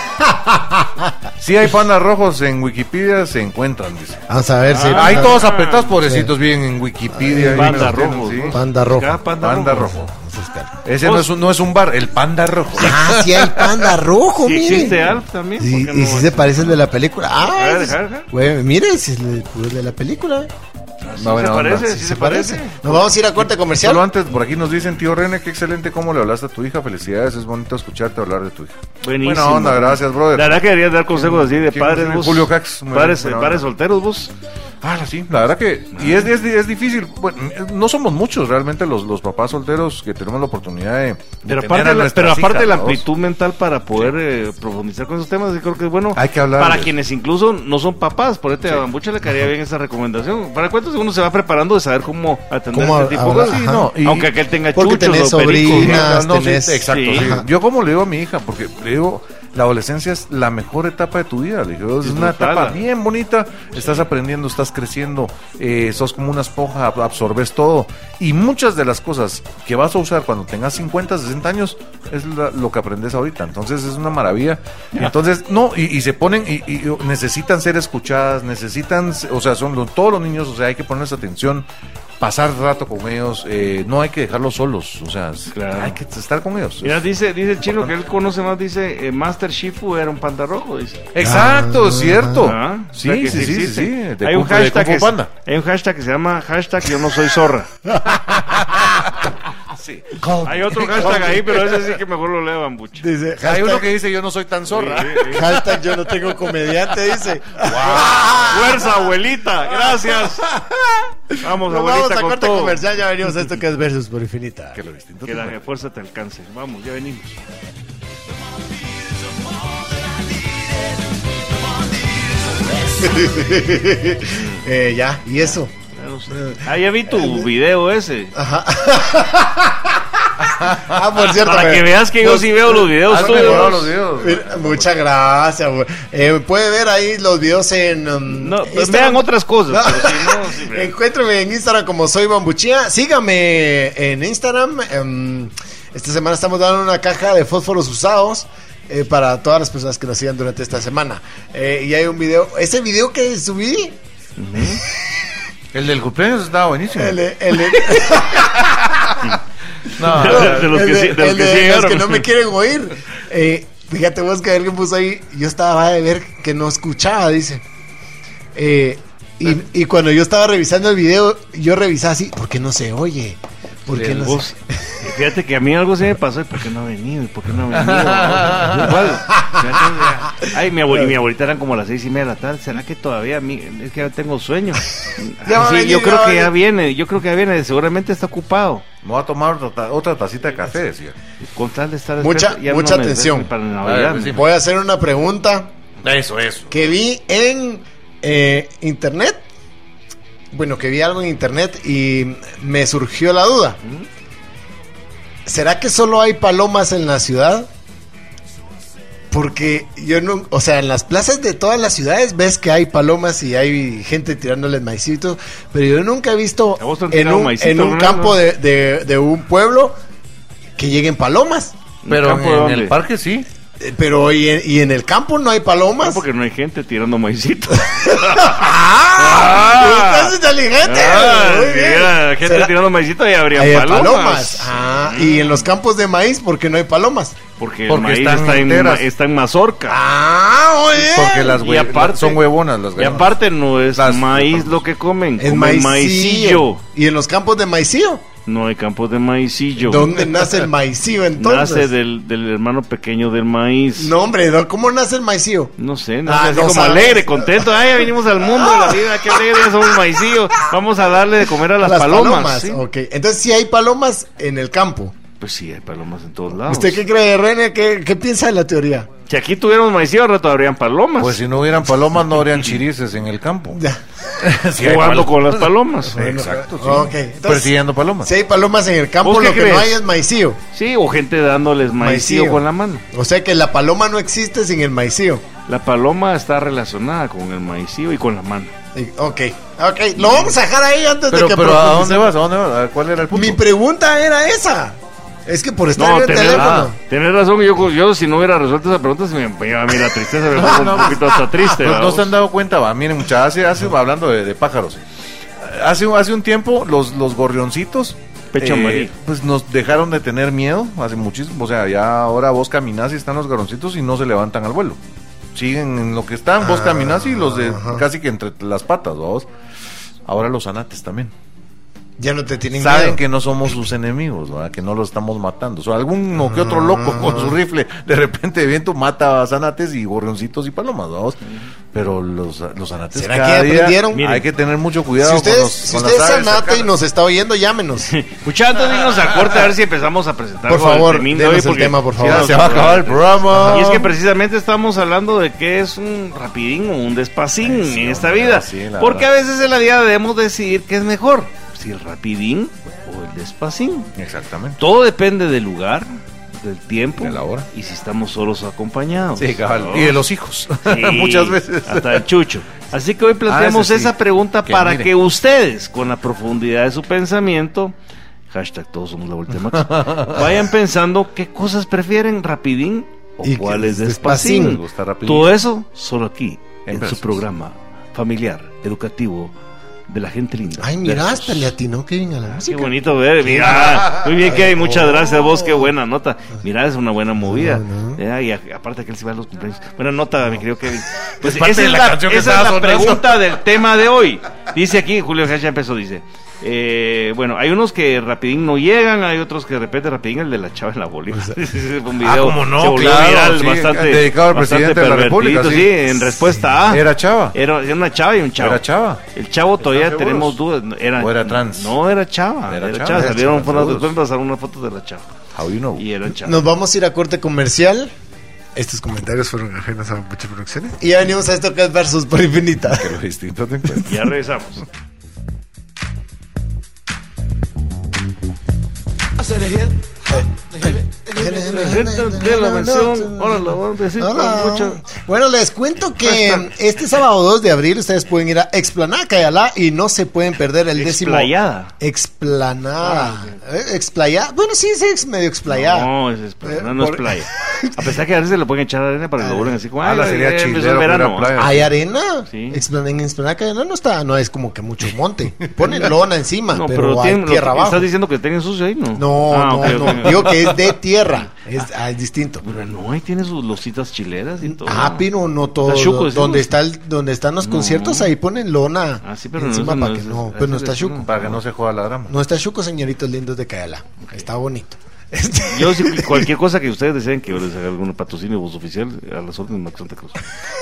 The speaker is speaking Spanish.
Sí hay pandas rojos en Wikipedia, se encuentran, dice. Vamos a ver si. Ahí todos apretados, pobrecitos, bien en Wikipedia. ahí Pandas los tienen, rojos, sí. Ah, ¿no? Panda rojo. Cada panda, Panda rojo. rojo. Ese no es, un, no es un bar, el panda rojo. Ah, sí hay panda rojo, ¿Y mire. existe Alf también? ¿Por Y, qué y no? si se parece al de la película. A Ah, ver, es- a ver, a ver. güey, mire, si es el el de la película. eh. ¿Sí No, se buena onda. parece? ¿Sí Sí se parece? Nos vamos a ir a corte comercial. Solo antes, por aquí nos dicen, tío René, qué excelente cómo le hablaste a tu hija. Felicidades, es bonito escucharte hablar de tu hija. Buenísimo. Buena onda, gracias, brother. La verdad que deberías dar consejos así de ¿Quién padres, es? vos. Julio Cax, muy Padres, buena padres onda. solteros, vos. Ah, sí, la verdad que. Y es, es, es difícil. Bueno, no somos muchos realmente los, los papás solteros que tenemos la oportunidad de. de Pero tener aparte, a la, nuestras pero aparte hijas, de la ¿no? amplitud mental para poder eh, profundizar con esos temas, yo creo que es bueno. Hay que hablar Para de- quienes incluso no son papás, por este a Bambucha le caería bien esa recomendación. ¿Para cuántos uno se va preparando de saber cómo atender Cómo este tipo de hablar, cosas? Sí, ajá. no, y- Aunque aquel tenga Porque chuchos tenés o pericos. Sí, sobrinas, no, no, sí, tenés- exacto. Sí. sí. Yo como le digo a mi hija, porque le digo, la adolescencia es la mejor etapa de tu vida. Le digo, es una Disfrutala. etapa bien bonita. Estás aprendiendo, estás creciendo, eh, sos como una esponja, ab- absorbes todo. Y muchas de las cosas que vas a usar cuando tengas 50, 60 años es la- lo que aprendes ahorita. Entonces es una maravilla. Entonces, no, y, y se ponen y, y necesitan ser escuchadas, necesitan, o sea, son los- todos los niños, o sea, hay que ponerles atención. Pasar rato con ellos, eh, no hay que dejarlos solos, o sea, Claro. hay que estar con ellos. Mira, dice, dice el chino que él conoce más, dice eh, Master Shifu era un panda rojo, dice. Exacto, Ah. cierto. Ah, o Sí, sea que sí, sí, sí, existe. sí, de Hay un, Kung Fu- de hashtag Kung Fu que, Panda. hay un hashtag que se llama hashtag yo no soy zorra. Hay otro hashtag ahí, pero ese sí que mejor lo leo, Bambucha. Dice, Hay uno hashtag, que dice yo no soy tan zorra. Ah, hashtag yo no tengo comediante, dice. Fuerza, abuelita. Gracias. Vamos, Nos abuelita, vamos a con corte todo. comercial, ya venimos a esto que es Versus por Infinita. Que lo distinto Que te la fuerza te alcance. Vamos, ya venimos. Eh, ya, y eso. Ya no sé. Ah, ya vi tu video ese. Ah, por cierto. Para me- que veas que yo nos- sí veo los videos Ah, no, no, los videos. tuyos. Mira, muchas gracias. güey. Eh, puede ver ahí los videos en. um, No, pues Instagram. vean otras cosas. No. pero si no, sí, mira. Encuéntrame en Instagram como soy Bambuchía. Sígame en Instagram. em, esta semana estamos dando una caja de fósforos usados. eh, para todas las personas que nos sigan durante esta semana. Eh, y hay un video. Ese video que subí. El del cumpleaños estaba buenísimo. El, el- No, Ah, De los que el de- sí- de los el que de sí los llegaron. que no me quieren oír. Eh, fíjate vos que alguien puso ahí. Yo estaba de ver que no escuchaba, dice. Eh, y, y cuando yo estaba revisando el video, yo revisaba así, ¿por qué no se oye? ¿Por qué El no se bus. Fíjate que a mí algo se me pasó. ¿Y por qué no ha venido? ¿Y por qué no ha venido? Igual. Fíjate, Ay, mi abuelita, mi abuelita eran como las seis y media de la tarde. ¿Será que todavía? mi- Es que ya tengo sueño. Ya va a Sí, venir, yo ya creo va a que ya venir. viene. Yo creo que ya viene. Seguramente está ocupado. Me voy a tomar otra, ta- otra tacita de café, decía. Con tal de estar Mucha- despierto, ya mucha me atención. despierto ni Para Navidad, A ver, ¿no? Voy a hacer una pregunta Eso, eso. que vi en eh, internet. Bueno, que vi algo en internet y me surgió la duda. ¿Será que solo hay palomas en la ciudad? Porque yo no, o sea, en las plazas de todas las ciudades ves que hay palomas y hay gente tirándoles maicitos, pero yo nunca he visto ¿A vos te han en tirado un, maicito en un alguna vez, no? campo de, de- de un pueblo que lleguen palomas. Pero ¿Campo en, dónde? el parque sí. Eh, Pero y en, y en el campo no hay No, palomas. porque no hay gente tirando maicito. ¡Ah! Ah. ¡Estás inteligente! Ah, Muy si bien. hubiera gente ¿Será- tirando maicito y habría Hay palomas. Mm. palomas. Ah, y en los campos de maíz, porque no hay palomas? Porque, el Porque maíz están está en, enteras. ma- está en mazorca. ¡Ah, oye! Porque las Y hue- aparte- son huevonas las y gallinas. aparte no es Pues Las- maíz lo que comen, Es comen maicillo. maicillo. ¿Y en los campos de maicillo? No hay campos de maicillo. ¿Dónde nace el maicillo entonces? Nace del, del hermano pequeño del maíz. No, hombre, ¿dó- ¿cómo nace el maicillo? No sé, no Ah, sé, así no como sabes. alegre, contento. Ay, ya vinimos al mundo, la vida, qué alegre, somos maicillo. Vamos a darle de comer a las, palomas. ¿sí? Ok, entonces sí hay palomas en el campo. Pues sí, hay palomas en todos lados. ¿Usted qué cree, René? ¿Qué, qué piensa de la teoría? Si aquí tuviéramos maicillo, al rato habrían palomas. Pues si no hubieran palomas, no habrían chirises en el campo. Si hay jugando pal- con las palomas. Exacto. sí. Ok, entonces- Persiguiendo palomas. Si hay palomas en el campo, ¿Vos qué lo que no crees? hay es maicillo. Sí, o gente dándoles maicillo, Maicillo. con la mano. O sea que la paloma no existe sin el maicillo. La paloma está relacionada con el maicillo y con la mano. Eh, Ok, ok, lo vamos a dejar ahí antes Pero, de que pero ¿a profundice. dónde vas? ¿A dónde vas? ¿A ¿Cuál era el punto? Mi pregunta era esa. Es que por estar No, en el tenés, teléfono. ah, tenés razón. Yo, yo, si no hubiera resuelto esa pregunta, se me iba a mí la tristeza. Me pongo un poquito hasta triste. No, no Este, ¿vamos? se han dado cuenta, va. Miren, muchachos, hace, hace- hablando de, de pájaros. eh, Hace, hace un tiempo, los, los gorrioncitos. Pecho amarillo. Pues nos dejaron de tener miedo hace muchísimo. O sea, ya ahora vos caminás y están los gorrioncitos y no se levantan al vuelo. Siguen en lo que están, Ah, vos caminás y los de casi que entre las patas, vos. Ahora los anates también. Ya no te tienen Saben miedo. que no somos sus enemigos, ¿verdad? que no los estamos matando. O sea, alguno que otro loco con su rifle de repente de viento mata a zanates y gorrioncitos y palomas, ¿verdad? Pero los, los zanates ¿Será cada que día aprendieron? hay Miren. que tener mucho Si cuidado usted, con los si con usted es las aves sanate y cercanas. nos está oyendo, llámenos. Muchachos, dinos a corte a ver si empezamos a presentar Por algo del favor, Fermín de denos hoy, el porque tema, por ya favor. Ya se va a acabar el programa. Y es que precisamente estamos hablando de qué es un rapidín o un despacín Ay, sí, en esta hombre, vida. sí, la porque a veces en la vida debemos decidir qué es mejor, si el rapidín o el despacín. Exactamente. Todo depende del lugar, del tiempo De la hora. y si estamos solos o acompañados. Sí, cabal. ¿No? Y de los hijos. Sí, Muchas veces. Hasta el chucho. Así que hoy planteamos Ah, ese sí. esa pregunta Que para mire. que ustedes, con la profundidad de su pensamiento, hashtag todos somos la Voltemax, vayan pensando qué cosas prefieren, rapidín o Y cuál que es despacín. despacín. Me gusta Rapidín. Todo eso solo aquí, en, Brazos. su programa familiar, educativo, de la gente linda. Ay, mira, Brazos. hasta le atinó que venga la Qué música. bonito ver, mira. Muy bien que Oh. hay, muchas gracias vos, qué buena nota. Mira, es una buena movida. No, no. Eh, Y a- aparte que él se va a los cumpleaños. Buena nota, mi querido Kevin. Pues Es parte esa de es la la, canción que esa es estaba la sonando. pregunta del tema de hoy. Dice aquí, Julio Gáez ya empezó, dice. eh, bueno, hay unos que rapidín no llegan, hay otros que de repente rapidín el de la chava en la Bolívar. Fue un Ah, ¿cómo no? se volvió Claro, viral, sí, bastante, dedicado al bastante presidente de la República, pervertidito, sí. en respuesta a... Era chava. Era, era una chava y un chavo. Era chava. El chavo todavía seguros? tenemos dudas. no, Era, ¿O era trans? No, era chava. Era Era, chava, chava. era Salieron chava, fotos, seguros. después pasaron unas fotos de la chava. How you know? Y era chava. Nos vamos a ir a corte comercial. Estos comentarios fueron ajenos a muchas producciones. Y ya venimos a esto que es Versus por Infinita. Que los distintos te encuentran. Ya regresamos. de la mención, ahora la vamos a decir con Hola. mucha- Bueno, les cuento que este sábado 2 de abril ustedes pueden ir a Explanada Cayalá y no se pueden perder el décimo. Explayada. Ah, Explanada. Eh, Explayada. Bueno, sí, sí, es medio explayada. No, es, es playa, Eh, no, no es por- playa. A pesar que a veces le pueden echar arena para que lo vuelvan así como. eh, Ah, la sería empezó el chilero, verano. pura playa. Hay arena. Sí. Explan- en Explanada Cayalá no está, no es como que mucho monte. Ponen lona encima, No, pero, pero, hay tienen- lo- tierra abajo. estás diciendo que tienen sucio ahí, ¿no? No, Ah, no, ok, ok, no. ok. Digo que es de tierra. Es, ah, es distinto. Pero no, ahí tiene sus lositas chileras y todo. Ah, pero no todo. Está chuco, lo- sí, donde, no. está el- donde están los No. conciertos, ahí ponen lona. Ah, sí, pero no, encima eso para no que es- no. eso Pero no es está eso, chuco. no. Mm, Para que no se juega la drama. No está chuco, señoritos lindos de Cayala. Está bonito. Este- Yo, si cualquier cosa que ustedes deseen que yo les haga algún patrocinio o voz oficial, a las órdenes de Max Santa Cruz.